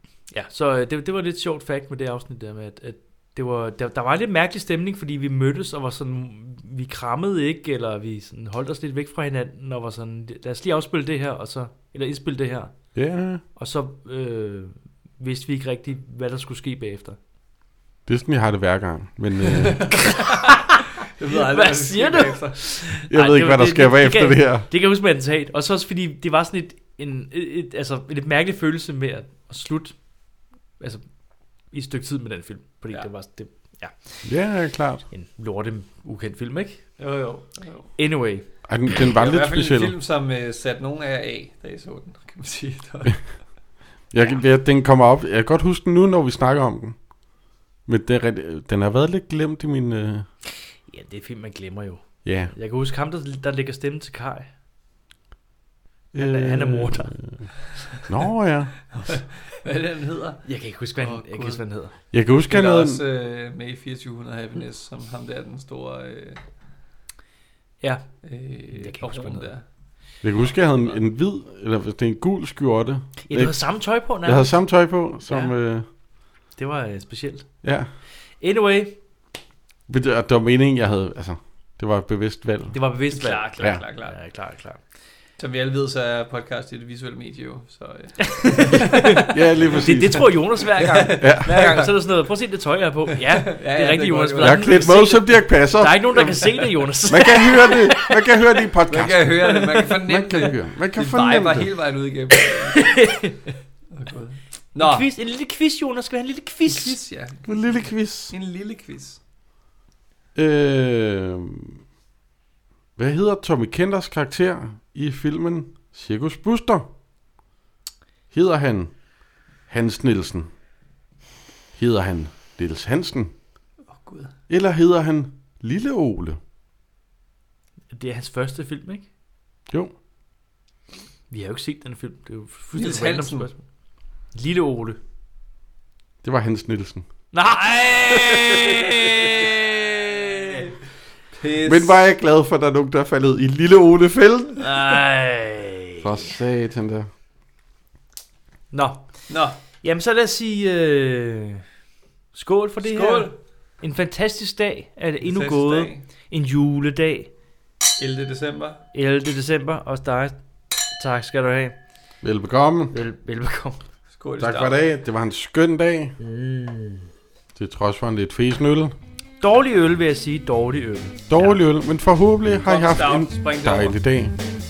ja, så øh, det, det var lidt sjovt fact med det afsnit der med, at, at det var, der, der var en lidt mærkelig stemning, fordi vi mødtes og var sådan, vi krammede ikke, eller vi sådan holdt os lidt væk fra hinanden, og var sådan, lad os lige afspille det her, og så, eller indspille det her, Ja. og så øh, vidste vi ikke rigtigt, hvad der skulle ske bagefter. Det er sådan, jeg har det hver gang. Men øh, Jeg ved aldrig, Hvad det siger skal du? bagefter. jeg Ej, ved det var- ikke, hvad der det- skal det- være det efter kan- det her. Det kan jeg huske med attentat, og så også fordi, det var sådan et, en, et, et, altså, et lidt mærkelig følelse med at, at slutte, altså, i et stykke tid med den film, fordi Ja. ja. det var, det, Ja, ja, klart. En lorte ukendt film, ikke? Jo, jo. jo. Anyway, Ej, den, den var Det var i lidt hvert fald speciel. en film, som uh, satte nogen af jer af, da I så den, kan man sige. Der- Jeg, ja. jeg, den kommer op. Jeg kan godt huske den nu, når vi snakker om den. Men det er, rigtig- den har været lidt glemt i min... Øh... ja, det er film, man glemmer jo. Ja. Jeg kan huske ham, der, der lægger stemme til Kai. Han er- han er morder. Øh, Nå ja. Hvad er det, den hedder? Jeg kan ikke huske, hvad, han, Åh, jeg kan ikke Gud. huske, hvad han hedder. Jeg kan huske, Skal han der havde... også øh, med i 2400 Happiness, som ham der, den store... Øh, Ja. øh, Jeg kan ikke huske, hvad den baron hedder. der. Jeg kan huske, jeg havde en, en hvid, eller hvis det er en gul skjorte. Ja, du havde samme tøj på, nej. Jeg havde samme tøj på, som... Ja. Ja. Øh, Det var øh, specielt. ja. Anyway, Men det, og det var meningen, jeg havde... Altså, det var et bevidst valg. det var bevidst valg. Klar, klar, Ja. klar, klar. Ja, klar, klar. Som vi alle ved, så er podcast et visuelt medie jo, så... Øh. Ja, lige præcis. Det, det tror Jonas hver gang. Ja. Hver gang, så er det sådan noget, prøv at se det tøj, jeg har på. Ja, ja, det er rigtigt, går Jonas. jo. jeg er klædt med, som Dirk Passer. der er ikke nogen, der kan se det, Jonas. Man kan høre det. Man kan høre det i Man podcast. kan høre det, man kan Man fornemme kan det. høre. Man kan Det fornemme viber det. hele vejen ud igennem. Åh, Gud. Nå, Nå. En, quiz, en lille quiz, Jonas. Skal vi have en lille en quiz? quiz, ja. En lille quiz. En lille quiz. Øh, hvad hedder Tommy Kenders karakter i filmen Cirkus Buster? Hedder han Hans Nielsen? Hedder han Niels Hansen? Åh, Gud. Eller hedder han Lille Ole? Det er hans første film, ikke? Jo. Vi har jo ikke set den film. Det er jo Niels fuldstændig random Hansen. spørgsmål. Lille Ole. Det var Hans Nielsen. Nej! Pis. Men var jeg glad for, at der er nogen, der er faldet i Lille Ole fælden? Nej. For satan der. Nå, Nå, jamen så lad os sige øh, skål for det skål. her. En fantastisk dag er det endnu Fantastisk gået. dag. En juledag, 11. december. 11. december, også dig. Tak skal du have. Velbekomme. Vel, velbekomme. Skål i Tak for i stavn. dag. Det var en skøn dag. Mm. Det trods for en lidt fesen øl. Dårlig øl, vil jeg sige. Dårlig øl. Dårlig øl, men forhåbentlig har I Kom, haft stavn. en Spring derover. dejlig dag.